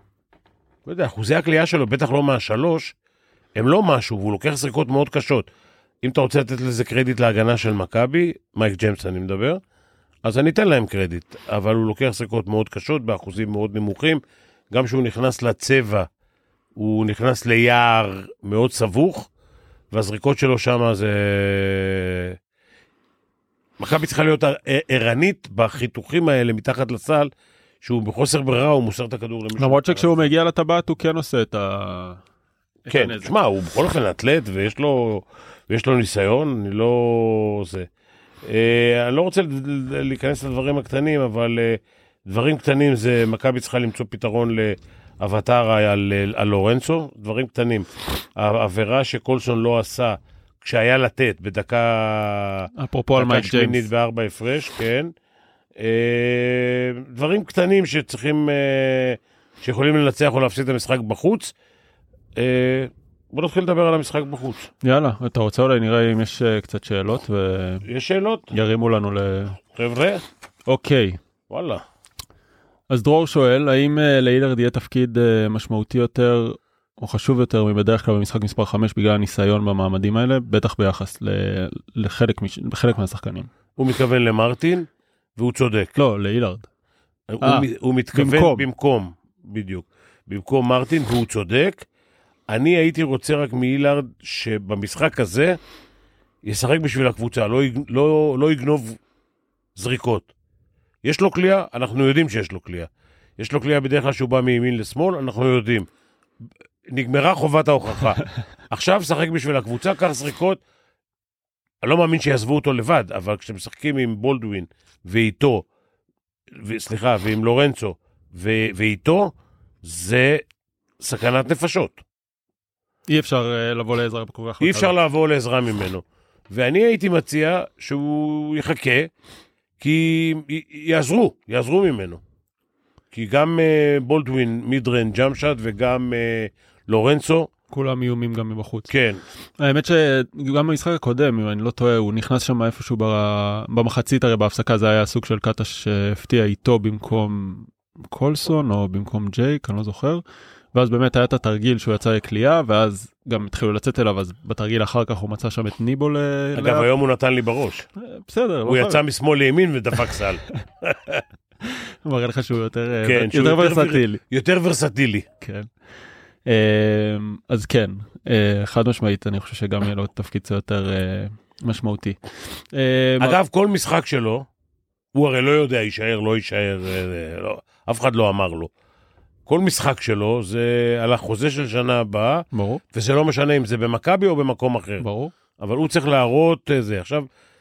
לא יודע, אחוזי הקליעה שלו, בטח לא מהשלוש, הם לא משהו, והוא לוקח זריקות מאוד קשות. אם אתה רוצה לתת לזה קרדיט להגנה של מכבי, מייק ג'יימס אני מדבר, אז אני אתן להם קרדיט, אבל הוא לוקח זריקות מאוד קשות, באחוזים מאוד נמוכים. גם כשהוא נכנס לצבע, הוא נכנס ליער מאוד סבוך, והזריקות שלו שם זה... מכבי צריכה להיות ע- ערנית בחיתוכים האלה מתחת לסל, שהוא בחוסר ברירה, הוא מוסר את הכדור למישהו. למרות שכשהוא מגיע לטבעת הוא כן עושה את ה... את כן, הנזק. שמע, הוא בכל אופן אתלט ויש לו, ויש לו ניסיון, אני לא... זה. אה, אני לא רוצה ל- ל- להיכנס לדברים הקטנים, אבל אה, דברים קטנים זה מכבי צריכה למצוא פתרון לאבטר על, על לורנצו, דברים קטנים. העבירה שקולסון לא עשה כשהיה לתת בדקה... אפרופו על מייק שמינית ג'יימס. בארבע הפרש, כן. אה, דברים קטנים שצריכים, אה, שיכולים לנצח או להפסיד את המשחק בחוץ. אה, בוא נתחיל לדבר על המשחק בחוץ. יאללה אתה רוצה אולי נראה אם יש אה, קצת שאלות יש שאלות? וירימו לנו ל... חבר'ה? אוקיי. וואלה. אז דרור שואל, האם אה, להילרד יהיה תפקיד אה, משמעותי יותר או חשוב יותר מבדרך כלל במשחק מספר 5 בגלל הניסיון במעמדים האלה, בטח ביחס ל- לחלק, מש... לחלק מהשחקנים. הוא מתכוון למרטין, והוא צודק. לא, להילרד. הוא, אה, מ- הוא מתכוון במקום. במקום. במקום, בדיוק. במקום מרטין, והוא צודק. אני הייתי רוצה רק מאילארד שבמשחק הזה ישחק בשביל הקבוצה, לא, יג- לא, לא יגנוב זריקות. יש לו כליאה, אנחנו יודעים שיש לו כליאה. יש לו כליאה בדרך כלל שהוא בא מימין לשמאל, אנחנו יודעים. נגמרה חובת ההוכחה. עכשיו שחק בשביל הקבוצה, קח זריקות. אני לא מאמין שיעזבו אותו לבד, אבל כשמשחקים עם בולדווין ואיתו, ו- סליחה, ועם לורנצו ו- ואיתו, זה סכנת נפשות. אי אפשר אה, לבוא לעזרה כל כך אי בקלות. אפשר לעבור לעזרה ממנו. ואני הייתי מציע שהוא יחכה, כי י- יעזרו, יעזרו ממנו. כי גם uh, בולדווין מידרן ג'אמשאט וגם uh, לורנצו, כולם איומים גם מבחוץ. כן, האמת שגם במשחק הקודם, אם אני לא טועה, הוא נכנס שם איפשהו ב- במחצית, הרי בהפסקה זה היה סוג של קאטה שהפתיע איתו במקום קולסון או במקום ג'ייק, אני לא זוכר. ואז באמת היה את התרגיל שהוא יצא לקליעה, ואז גם התחילו לצאת אליו, אז בתרגיל אחר כך הוא מצא שם את ניבו ל... אגב לאט. היום הוא נתן לי בראש, בסדר, הוא לא יצא חייב. משמאל לימין ודפק סל, הוא מראה לך שהוא יותר אה, כן, שהוא יותר יותר ורסטילי. יותר ורסטילי. כן. אמ, אז כן, אה, חד משמעית, אני חושב שגם יהיה לו תפקיד קצת יותר אה, משמעותי. אמ, אגב, כל משחק שלו, הוא הרי לא יודע, יישאר, לא יישאר, אה, אה, לא, אף אחד לא אמר לו. כל משחק שלו זה על החוזה של שנה הבאה, ברור, וזה לא משנה אם זה במכבי או במקום אחר. ברור. אבל הוא צריך להראות אה, זה. עכשיו,